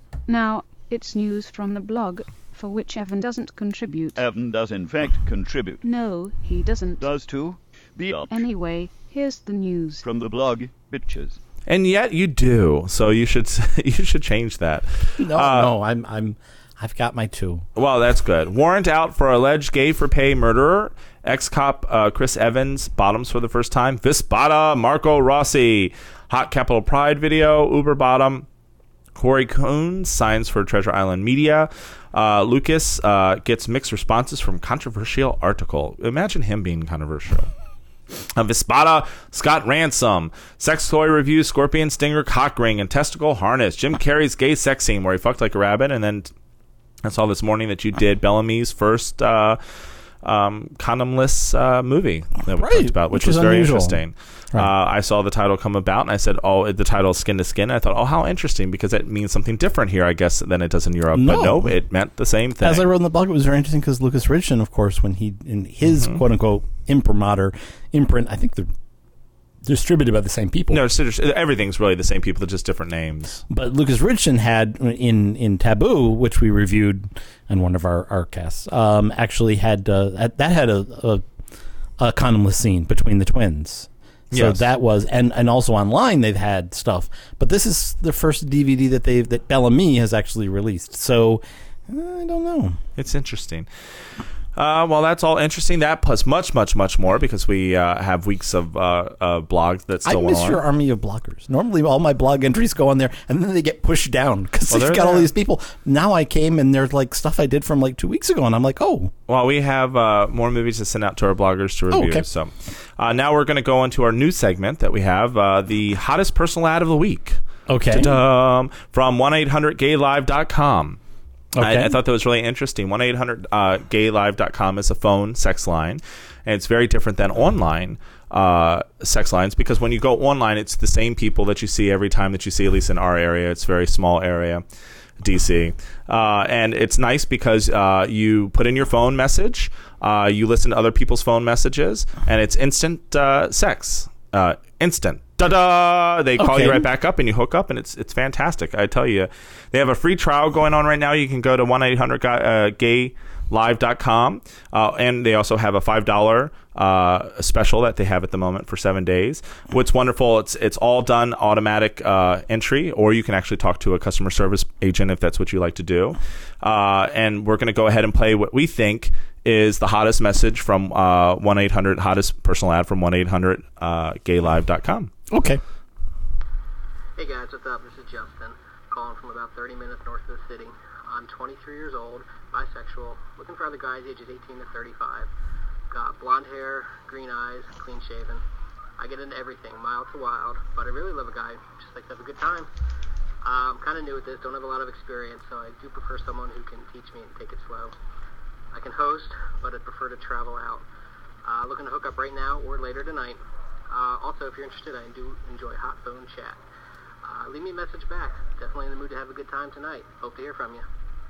Now, it's news from the blog, for which Evan doesn't contribute. Evan does in fact contribute. No, he doesn't. Does too. Be up Anyway, here's the news. from the blog, bitches. and yet you do. So you should you should change that. No, Uh, no, I'm I'm I've got my two. Well, that's good. Warrant out for alleged gay for pay murderer Ex cop uh, Chris Evans bottoms for the first time. Vispada Marco Rossi. Hot Capital Pride video. Uber bottom. Corey Coon signs for Treasure Island Media. Uh, Lucas uh, gets mixed responses from controversial article. Imagine him being controversial. Uh, Vispada, Scott Ransom, sex toy review, scorpion stinger, cock ring, and testicle harness. Jim Carrey's gay sex scene where he fucked like a rabbit, and then I saw this morning that you did Bel Ami's first uh, um, condomless uh, movie that we Right, talked about, which, which was very unusual. interesting. Right. Uh, I saw the title come about, and I said, "Oh, the title is Skin to Skin." I thought, "Oh, how interesting!" Because it means something different here, I guess, than it does in Europe. But No. no, it meant the same thing. As I wrote in the blog, it was very interesting because Lucas Richardson, of course, when he in his Mm-hmm. quote unquote imprimatur imprint, I think they're distributed by the same people. no, everything's really the same people, they're just different names. But Lucas Richardson had in in Taboo, which we reviewed in one of our our casts, um, actually had uh, that had a, a a condomless scene between the twins. So Yes. that was and and also online they've had stuff, but this is the first DVD that they've that Bel Ami has actually released. So I don't know. It's interesting. Uh, well, that's all interesting. That plus much, much, much more because we uh, have weeks of uh, uh, blogs that I still went miss on. your army of bloggers. Normally, all my blog entries go on there, and then they get pushed down because Well, they've got all these people. Now I came, and there's like stuff I did from like two weeks ago, and I'm like, oh, Well, we have uh, more movies to send out to our bloggers to Oh, review. okay. So uh, now we're going to go into our new segment that we have uh, the hottest personal ad of the week. okay, Ta-dum, from 1-800-GAYLIVE.com. Okay. I, I thought that was really interesting. 1-800-GAYLIVE.com is a phone sex line, and it's very different than online uh, sex lines because when you go online, it's the same people that you see every time that you see, at least in our area. It's a very small area. DC, uh, and it's nice because uh, you put in your phone message, uh, you listen to other people's phone messages, and it's instant uh, sex, uh, instant. Da da! They call you right back up and you hook up, and it's it's fantastic. I tell you, they have a free trial going on right now. You can go to one eight hundred uh, gay live.com uh, and they also have a five dollar uh, special that they have at the moment for seven days what's wonderful it's it's all done automatic uh, entry or you can actually talk to a customer service agent if that's what you like to do uh, and we're going to go ahead and play what we think is the hottest message from uh, 1-800 hottest personal ad from 1-800 uh, gaylive.com okay. Hey guys, what's up? This is Justin, calling from about 30 minutes north of the city. I'm 23 years old, bisexual, looking for other guys ages 18 to 35. Got blonde hair, green eyes, clean shaven. I get into everything, mild to wild, but I really love a guy, just like to have a good time. Uh, I'm kind of new at this, don't have a lot of experience, so I do prefer someone who can teach me and take it slow. I can host, but I'd prefer to travel out. Uh, looking to hook up right now or later tonight. Uh, also, if you're interested, I do enjoy hot phone chat. Uh, leave me a message back. Definitely in the mood to have a good time tonight. Hope to hear from you.